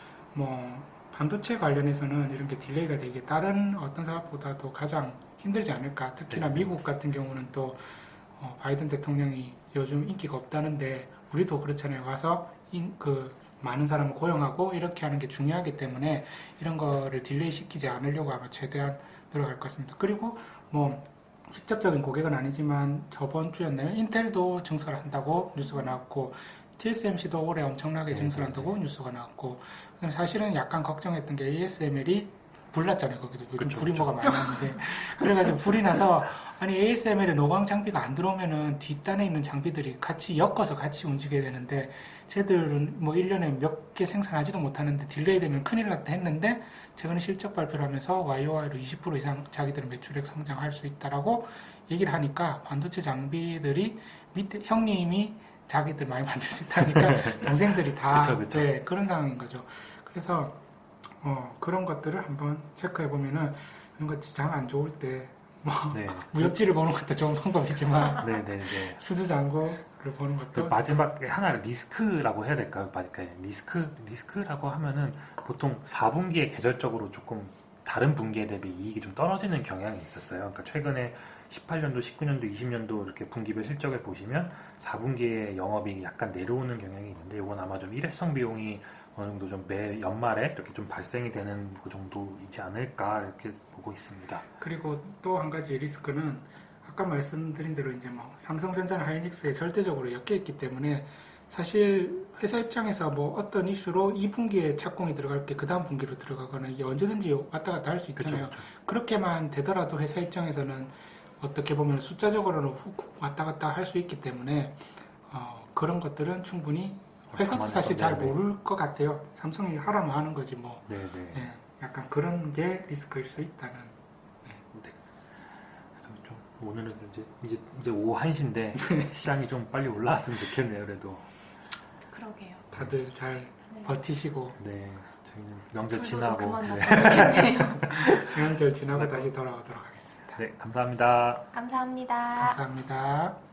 뭐 반도체 관련해서는 이런 게 딜레이가 되게 다른 어떤 사업보다도 가장 힘들지 않을까. 특히나 네. 미국 같은 경우는 또 어, 바이든 대통령이 요즘 인기가 없다는데 우리도 그렇잖아요. 와서 인- 그 많은 사람을 고용하고 이렇게 하는 게 중요하기 때문에 이런 거를 딜레이 시키지 않으려고 아마 최대한 노력할 것 같습니다. 그리고 뭐 직접적인 고객은 아니지만 저번 주였나요? 인텔도 증설을 한다고 뉴스가 나왔고 TSMC도 올해 엄청나게 네, 증설한다고 뉴스가 나왔고 사실은 약간 걱정했던 게 ASML이 불났잖아요 거기도 요즘 그쵸, 불이. 뭐가 많이 나는데 그래가지고 불이 나서 아니 ASML에 노광 장비가 안 들어오면은 뒷단에 있는 장비들이 같이 엮어서 같이 움직여야 되는데 쟤들은 뭐 1년에 몇 개 생산하지도 못하는데 딜레이 되면 큰일 났다 했는데 최근에 실적 발표를 하면서 YOY로 20% 이상 자기들은 매출액 성장할 수 있다라고 얘기를 하니까 반도체 장비들이 밑에 형님이 자기들 많이 만들 수 있다니까 동생들이 다 그쵸, 그쵸. 네, 그런 상황인 거죠. 그래서 어, 그런 것들을 한번 체크해 보면은 이런 것들이 장안 좋을 때 뭐 네. 무협지를 보는 것도 좋은 방법이지만 네, 네, 네. 수주 잔고를 보는 그 것도 마지막 하나 리스크라고 해야 될까요? 그러니까 리스크 리스크라고 하면은 보통 4분기에 계절적으로 조금 다른 분기에 대비 이익이 좀 떨어지는 경향이 있었어요. 그러니까 최근에 18년도, 19년도, 20년도 이렇게 분기별 실적을 보시면 4분기에 영업이익이 약간 내려오는 경향이 있는데 이건 아마 좀 일회성 비용이 어느 정도 좀 매 연말에 이렇게 좀 발생이 되는 그 정도이지 않을까 이렇게 보고 있습니다. 그리고 또 한 가지 리스크는 아까 말씀드린 대로 이제 뭐 삼성전자나 하이닉스에 절대적으로 엮여 있기 때문에 사실 회사 입장에서 뭐 어떤 이슈로 이 분기에 착공이 들어갈 게 그 다음 분기로 들어가거나 이게 언제든지 왔다 갔다 할 수. 있잖아요. 그렇게만 되더라도 회사 입장에서는 어떻게 보면 숫자적으로는 훅훅 왔다 갔다 할 수 있기 때문에 어, 그런 것들은 충분히 회사도 사실. 잘 네, 네. 모를 것 같아요. 삼성이 하라면 하는 거지 뭐. 네, 네. 예, 약간 그런 게 리스크일 수 있다는. 네. 그래서 좀 오늘은 이제 이제 이제 오후 1시인데 시장이 좀 빨리 올라왔으면 좋겠네요. 그래도 그러게요. 다들 잘 네. 버티시고 네 저희는 명절 지나고 네. 명절 지나고 다시 돌아오도록 하겠습니다. 네 감사합니다. 감사합니다. 감사합니다.